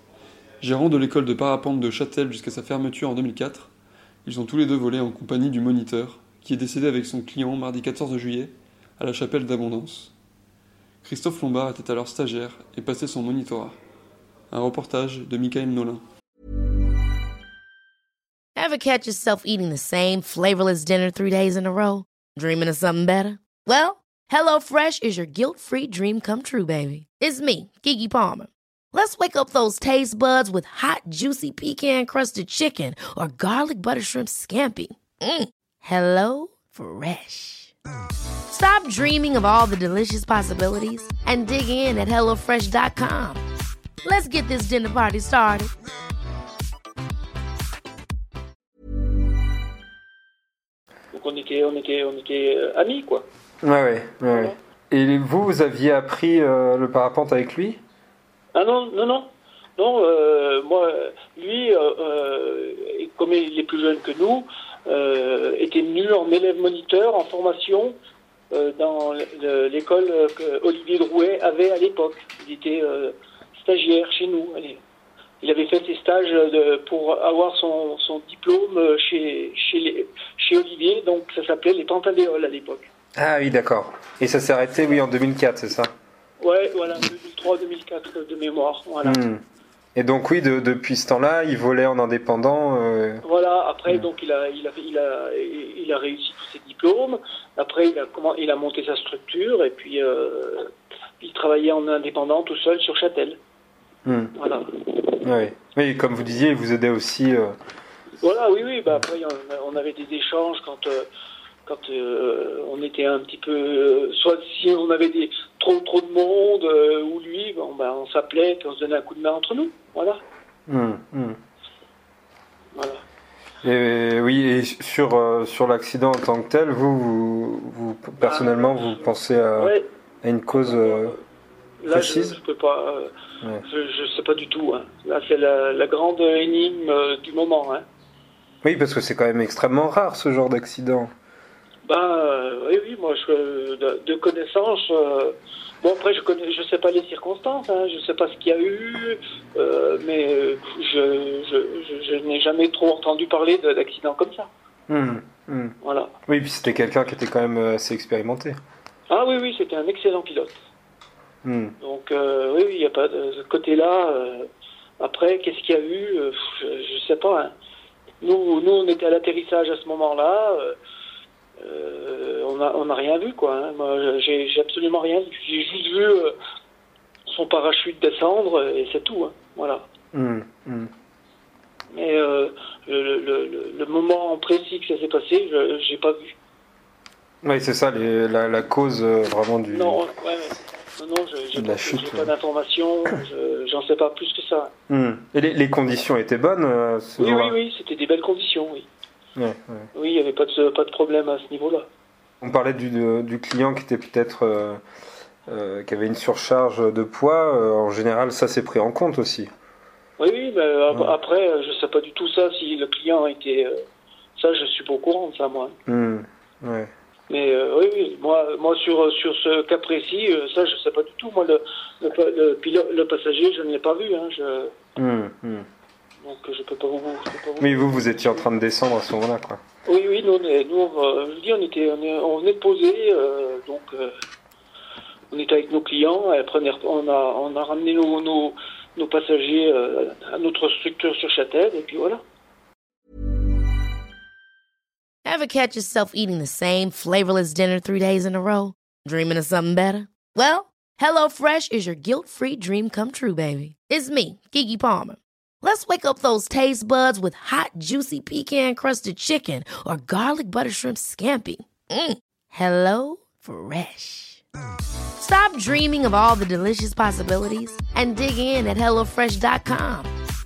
Gérant de l'école de parapente de Châtel jusqu'à sa fermeture en 2004, ils ont tous les deux volé en compagnie du moniteur, qui est décédé avec son client mardi 14 juillet à la chapelle d'Abondance. Christophe Lombard était alors stagiaire et passait son monitorat. Un reportage de Michael Nolin. Ever catch yourself eating the same flavorless dinner three days in a row? Dreaming of something better? Well, HelloFresh is your guilt-free dream come true, baby. It's me, Kiki Palmer. Let's wake up those taste buds with hot, juicy pecan-crusted chicken or garlic butter shrimp scampi. Mm. Hello Fresh. Stop dreaming of all the delicious possibilities and dig in at HelloFresh.com. Let's get this dinner party started. On était, on on euh, amis, quoi. Ouais, ouais. Et vous, vous aviez appris euh, le parapente avec lui? Ah non, non, non. Non, euh, moi, lui, euh, comme il est plus jeune que nous, était venu en élève moniteur en formation dans le- l'école que Olivier Drouet avait à l'époque. Il était stagiaire chez nous. Allez. Il avait fait ses stages de, pour avoir son, son diplôme chez, chez, les- chez Olivier, donc ça s'appelait les Pantadéoles à l'époque. Ah oui, d'accord. Et ça s'est arrêté, oui, en 2004, c'est ça Ouais, voilà, 2003-2004 de mémoire. Voilà. Hmm. Et donc, oui, de- depuis ce temps-là, il volait en indépendant. euh, Voilà, après, donc, il a, il, a, il, a, il a réussi tous ses diplômes. Après, il a, comment, il a monté sa structure et puis euh, il travaillait en indépendant tout seul sur Châtel. hmm. Voilà. Ouais. Oui, comme vous disiez, il vous aidait aussi. euh, Voilà, oui, oui. Bah, après, on, avait des échanges quand, quand euh, on était un petit peu. euh, soit si on avait des, trop, trop de monde euh, ou lui, bon, bah, on s'appelait puis on se donnait un coup de main entre nous. Voilà. hmm, hmm. voilà. Et oui, et sur, sur l'accident en tant que tel, vous, vous, vous, personnellement, vous pensez à, Ouais. à une cause Là, je, précise je peux pas. Ouais. Je, je sais pas du tout. Hein. Là, c'est la, la grande énigme du moment. Hein. Oui, parce que c'est quand même extrêmement rare ce genre d'accident. Ben, euh, oui, oui, moi, je, de, de connaissance. euh, bon, après, je connais, je sais pas les circonstances. Hein, je sais pas ce qu'il y a eu, euh, mais euh, je, je, je, je n'ai jamais trop entendu parler de- d'accidents comme ça. Hmm, hmm. Voilà. Oui, puis c'était quelqu'un qui était quand même euh, assez expérimenté. Ah oui, oui, c'était un excellent pilote. Hmm. Donc, euh, oui, oui, il n'y a pas de ce côté-là. euh, après, qu'est-ce qu'il y a eu euh, Je ne sais pas. hein. Nous, nous, on était à l'atterrissage à ce moment-là. Euh, on n'a on a rien vu, quoi. hein. Moi, j'ai j'ai absolument rien vu. J'ai juste vu euh, son parachute descendre et c'est tout. hein. Voilà. Hmm, hmm. Mais euh, le, le, le, le moment précis que ça s'est passé, je j'ai pas vu. Oui, c'est ça, les- la, la cause vraiment du. Non, ouais, non, non, je- j'ai De la pas, chute, j'ai ouais. pas d'informations. je- J'en sais pas plus que ça. Hmm. Et les, les conditions étaient bonnes Oui, oui, oui, c'était des belles conditions, oui. Ouais. Oui, il n'y avait pas de, pas de problème à ce niveau-là. On parlait du, du client qui était peut-être. euh, euh, qui avait une surcharge de poids. euh, en général, ça c'est pris en compte aussi. Oui, oui, Ouais. après, je sais pas du tout ça, si le client était... euh, ça, je suis pas au courant de ça, moi. Hmm. Ouais. Mais oui, oui, moi, moi sur, sur ce cas précis, ça, je sais pas du tout. Moi, le, le, le, pilote, le passager, je ne l'ai pas vu. Hein, je, Hmm, hmm. Donc, je peux pas vous... Peux pas vous... Oui, vous, vous étiez en train de descendre à ce moment-là, quoi. Oui, oui, nous, on, est- nous, on, je vous dis, on, était, on, est- on venait de poser, euh, donc euh, on était avec nos clients, et après on, est- on a, on a ramené nos, nos, nos passagers euh, à notre structure sur Châtel, et puis voilà. Ever catch yourself eating the same flavorless dinner three days in a row? Dreaming of something better? Well, HelloFresh is your guilt-free dream come true, baby. It's me, Kiki Palmer. Let's wake up those taste buds with hot, juicy pecan-crusted chicken or garlic butter shrimp scampi. Mm. Hello Fresh. Stop dreaming of all the delicious possibilities and dig in at HelloFresh.com.